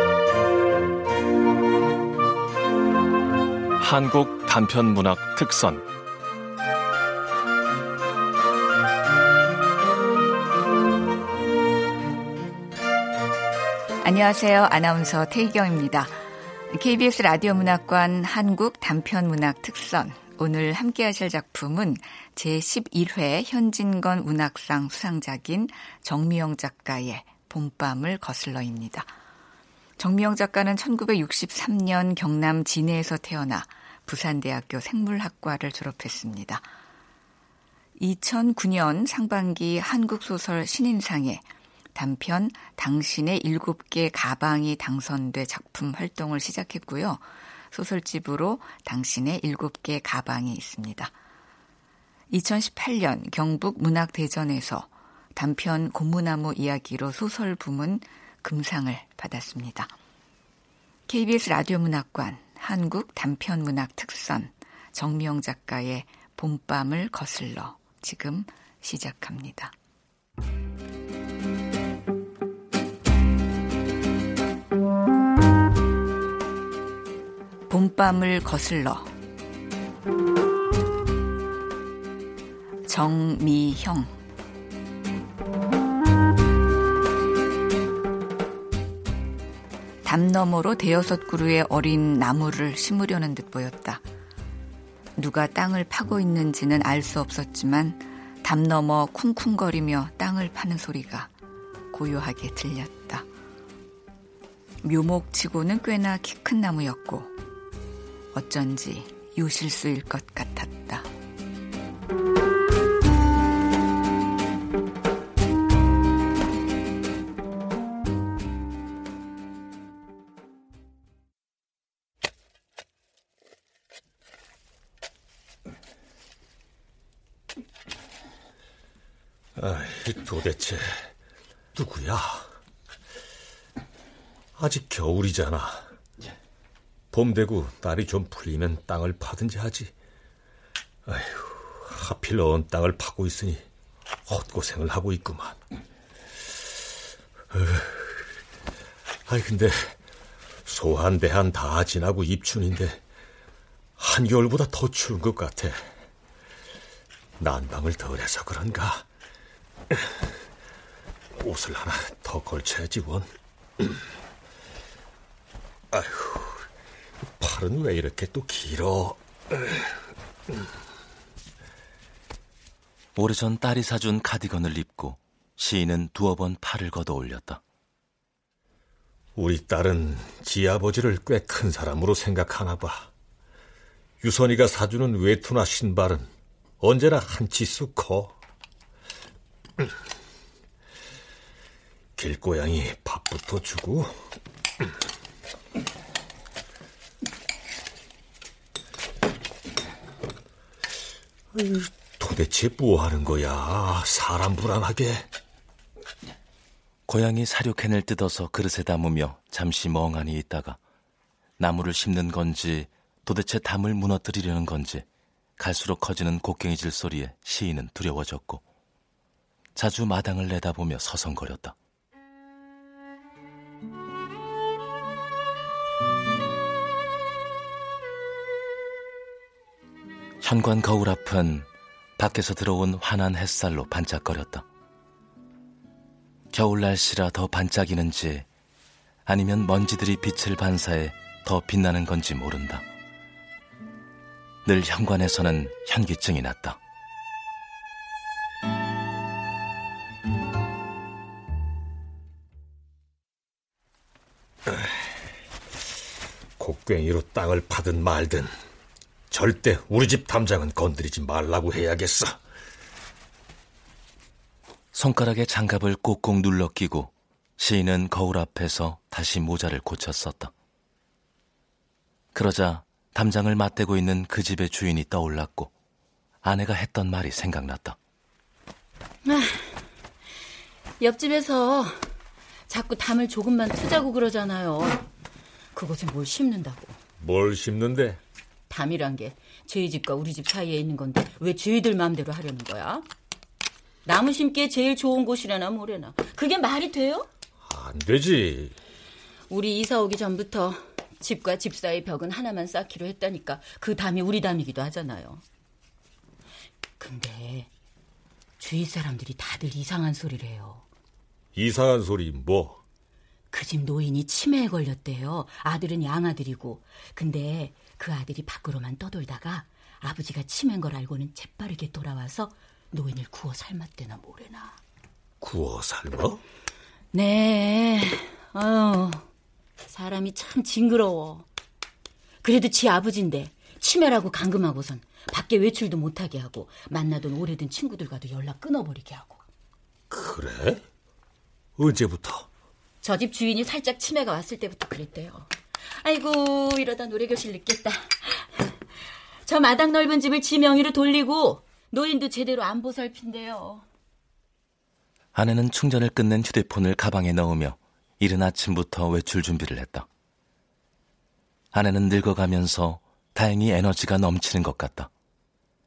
한국 단편 문학 특선 안녕하세요. 아나운서 태희경입니다. KBS 라디오 문학관 한국 단편 문학 특선 오늘 함께 하실 작품은 제11회 현진건 문학상 수상작인 정미영 작가의 봄밤을 거슬러입니다. 정미영 작가는 1963년 경남 진해에서 태어나 부산대학교 생물학과를 졸업했습니다. 2009년 상반기 한국소설 신인상에 단편 당신의 일곱 개 가방이 당선돼 작품 활동을 시작했고요. 소설집으로 당신의 일곱 개 가방이 있습니다. 2018년 경북 문학대전에서 단편 고무나무 이야기로 소설 부문 금상을 받았습니다. KBS 라디오 문학관 한국 단편 문학 특선 정미영 작가의 봄밤을 거슬러 지금 시작합니다. 봄밤을 거슬러 정미형 담 너머로 대여섯 그루의 어린 나무를 심으려는 듯 보였다. 누가 땅을 파고 있는지는 알 수 없었지만 담 너머 쿵쿵거리며 땅을 파는 소리가 고요하게 들렸다. 묘목치고는 꽤나 키 큰 나무였고 어쩐지 유실수일 것 같았다. 아직 겨울이잖아. 봄 되고 날이 좀 풀리면 땅을 파든지 하지. 아휴, 하필 언 땅을 파고 있으니 헛고생을 하고 있구만. 아이, 근데 소한 대한 다 지나고 입춘인데 한겨울보다 더 추운 것 같아. 난방을 덜 해서 그런가? 옷을 하나 더 걸쳐야지, 원. 아휴. 팔은 왜 이렇게 또 길어? 오래전 딸이 사준 카디건을 입고 시인은 두어 번 팔을 걷어 올렸다. 우리 딸은 지 아버지를 꽤 큰 사람으로 생각하나 봐. 유선이가 사주는 외투나 신발은 언제나 한 치수 커. 길고양이 밥부터 주고 도대체 뭐 하는 거야? 사람 불안하게. 고양이 사료캔을 뜯어서 그릇에 담으며 잠시 멍하니 있다가 나무를 심는 건지 도대체 담을 무너뜨리려는 건지 갈수록 커지는 곡괭이질 소리에 시인은 두려워졌고 자주 마당을 내다보며 서성거렸다. 현관 거울 앞은 밖에서 들어온 환한 햇살로 반짝거렸다. 겨울 날씨라 더 반짝이는지 아니면 먼지들이 빛을 반사해 더 빛나는 건지 모른다. 늘 현관에서는 현기증이 났다. 곡괭이로 땅을 파든 말든 절대 우리 집 담장은 건드리지 말라고 해야겠어. 손가락에 장갑을 꾹꾹 눌러 끼고 시인은 거울 앞에서 다시 모자를 고쳤었다. 그러자 담장을 맞대고 있는 그 집의 주인이 떠올랐고 아내가 했던 말이 생각났다. 아, 옆집에서 자꾸 담을 조금만 트자고 그러잖아요. 그것에 뭘 심는다고. 뭘 심는데? 담이란 게 저희 집과 우리 집 사이에 있는 건데 왜 저희들 마음대로 하려는 거야? 나무 심기에 제일 좋은 곳이라나 뭐래나. 그게 말이 돼요? 안 되지. 우리 이사 오기 전부터 집과 집 사이 벽은 하나만 쌓기로 했다니까 그 담이 우리 담이기도 하잖아요. 근데 주위 사람들이 다들 이상한 소리를 해요. 이상한 소리 뭐? 그 집 노인이 치매에 걸렸대요. 아들은 양아들이고. 근데 그 아들이 밖으로만 떠돌다가 아버지가 치매인 걸 알고는 재빠르게 돌아와서 노인을 구워 삶았대나 뭐래나. 구워 삶아? 네. 아유, 사람이 참 징그러워. 그래도 지 아버지인데 치매라고 감금하고선 밖에 외출도 못하게 하고 만나던 오래된 친구들과도 연락 끊어버리게 하고. 그래? 언제부터? 저 집 주인이 살짝 치매가 왔을 때부터 그랬대요. 아이고 이러다 노래교실 늦겠다. 저 마당 넓은 집을 지 명의로 돌리고 노인도 제대로 안 보살핀대요. 아내는 충전을 끝낸 휴대폰을 가방에 넣으며 이른 아침부터 외출 준비를 했다. 아내는 늙어가면서 다행히 에너지가 넘치는 것 같다.